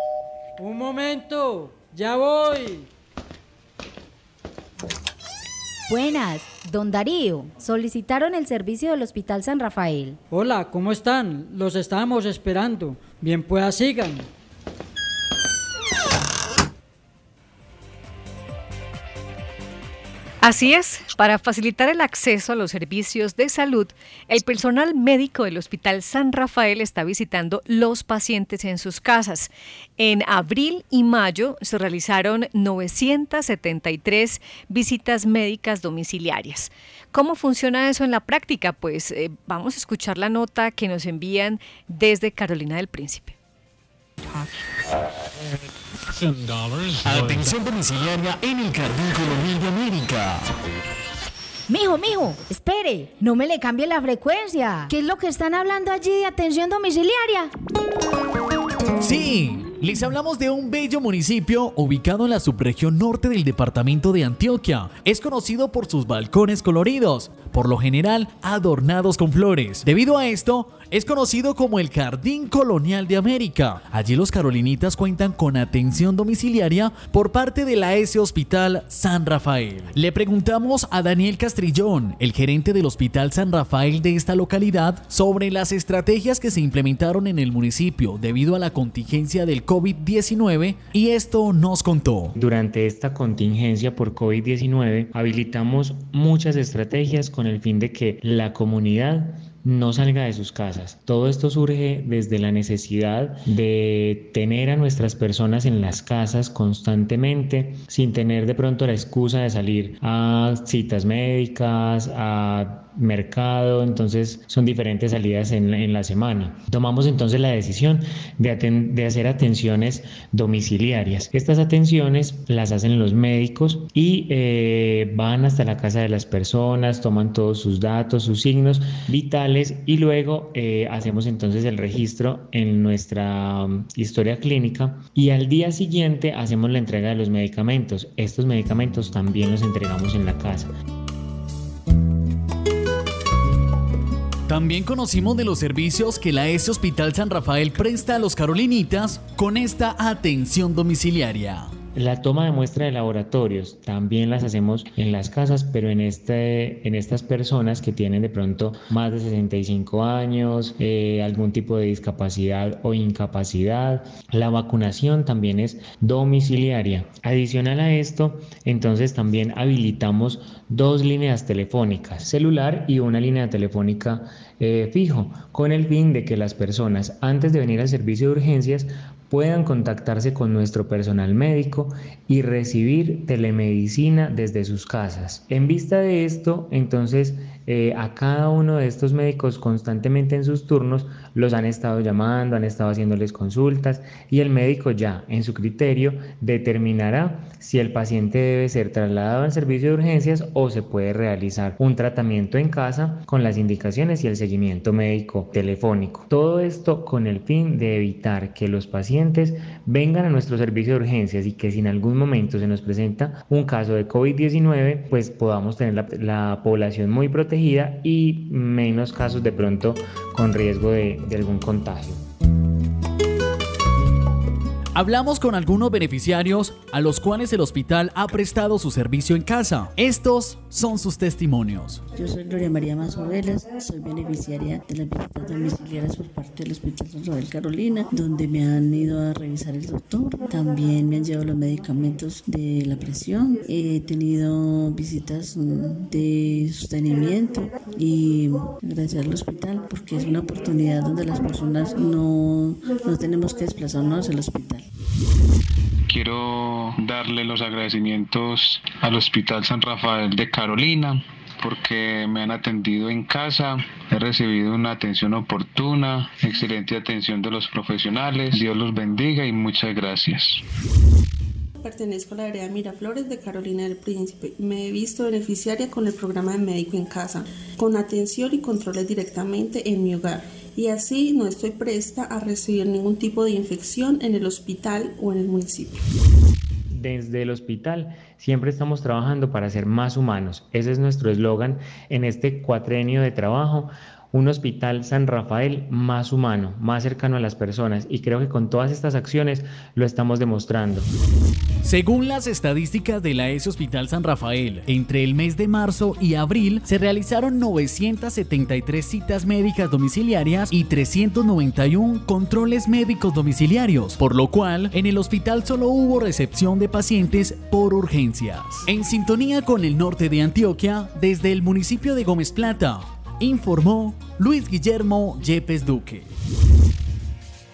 Un momento, ya voy. Buenas, don Darío. Solicitaron el servicio del Hospital San Rafael. Hola, ¿cómo están? Los estábamos esperando. Bien, pues sigan. Así es, para facilitar el acceso a los servicios de salud, el personal médico del Hospital San Rafael está visitando los pacientes en sus casas. En abril y mayo se realizaron 973 visitas médicas domiciliarias. ¿Cómo funciona eso en la práctica? Pues eh, vamos a escuchar la nota que nos envían desde Carolina del Príncipe. Atención domiciliaria en el Jardín Colonial de América. Mijo, mijo, espere, no me le cambie la frecuencia. ¿Qué es lo que están hablando allí de atención domiciliaria? Sí, les hablamos de un bello municipio ubicado en la subregión norte del departamento de Antioquia. Es conocido por sus balcones coloridos, por lo general adornados con flores. Debido a esto, es conocido como el Jardín Colonial de América. Allí los carolinitas cuentan con atención domiciliaria por parte de la S Hospital San Rafael. Le preguntamos a Daniel Castrillón, el gerente del Hospital San Rafael de esta localidad, sobre las estrategias que se implementaron en el municipio debido a la contingencia del COVID-19 y esto nos contó. Durante esta contingencia por COVID-19 habilitamos muchas estrategias con el fin de que la comunidad no salga de sus casas. Todo esto surge desde la necesidad de tener a nuestras personas en las casas constantemente, sin tener de pronto la excusa de salir a citas médicas, a mercado, entonces son diferentes salidas en, la semana. Tomamos entonces la decisión de, hacer atenciones domiciliarias. Estas atenciones las hacen los médicos y eh, van hasta la casa de las personas, toman todos sus datos, sus signos vitales y luego eh, hacemos entonces el registro en nuestra um, historia clínica y al día siguiente hacemos la entrega de los medicamentos. Estos medicamentos también los entregamos en la casa. También conocimos de los servicios que la S Hospital San Rafael presta a los carolinitas con esta atención domiciliaria. La toma de muestra de laboratorios también las hacemos en las casas, pero en, este, en estas personas que tienen de pronto más de 65 años, eh, algún tipo de discapacidad o incapacidad. La vacunación también es domiciliaria. Adicional a esto, entonces también habilitamos dos líneas telefónicas, celular y una línea telefónica eh, fijo, con el fin de que las personas antes de venir al servicio de urgencias puedan contactarse con nuestro personal médico y recibir telemedicina desde sus casas. En vista de esto, entonces eh, a cada uno de estos médicos constantemente en sus turnos los han estado llamando, han estado haciéndoles consultas y el médico ya en su criterio determinará si el paciente debe ser trasladado al servicio de urgencias o se puede realizar un tratamiento en casa con las indicaciones y el seguimiento médico telefónico. Todo esto con el fin de evitar que los pacientes vengan a nuestro servicio de urgencias y que si en algún momento se nos presenta un caso de COVID-19 pues podamos tener la, la población muy protegida y menos casos de pronto con riesgo de, algún contagio. Hablamos con algunos beneficiarios a los cuales el hospital ha prestado su servicio en casa. Estos son sus testimonios. Yo soy Gloria María Mazovelas, soy beneficiaria de las visitas domiciliarias por parte del Hospital San Rafael Carolina, donde me han ido a revisar el doctor. También me han llevado los medicamentos de la presión. He tenido visitas de sostenimiento y gracias al hospital porque es una oportunidad donde las personas no, no tenemos que desplazarnos al hospital. Quiero darle los agradecimientos al Hospital San Rafael de Carolina porque me han atendido en casa, he recibido una atención oportuna, excelente atención de los profesionales, Dios los bendiga y muchas gracias. Pertenezco a la área Miraflores de Carolina del Príncipe. Me he visto beneficiaria con el programa de médico en casa, con atención y controles directamente en mi hogar y así no estoy presta a recibir ningún tipo de infección en el hospital o en el municipio. Desde el hospital siempre estamos trabajando para ser más humanos. Ese es nuestro eslogan en este cuatrenio de trabajo un hospital San Rafael más humano, más cercano a las personas y creo que con todas estas acciones lo estamos demostrando. Según las estadísticas de la ES Hospital San Rafael, entre el mes de marzo y abril se realizaron 973 citas médicas domiciliarias y 391 controles médicos domiciliarios, por lo cual en el hospital solo hubo recepción de pacientes por urgencias. En sintonía con el norte de Antioquia, desde el municipio de Gómez Plata, informó Luis Guillermo Yepes Duque.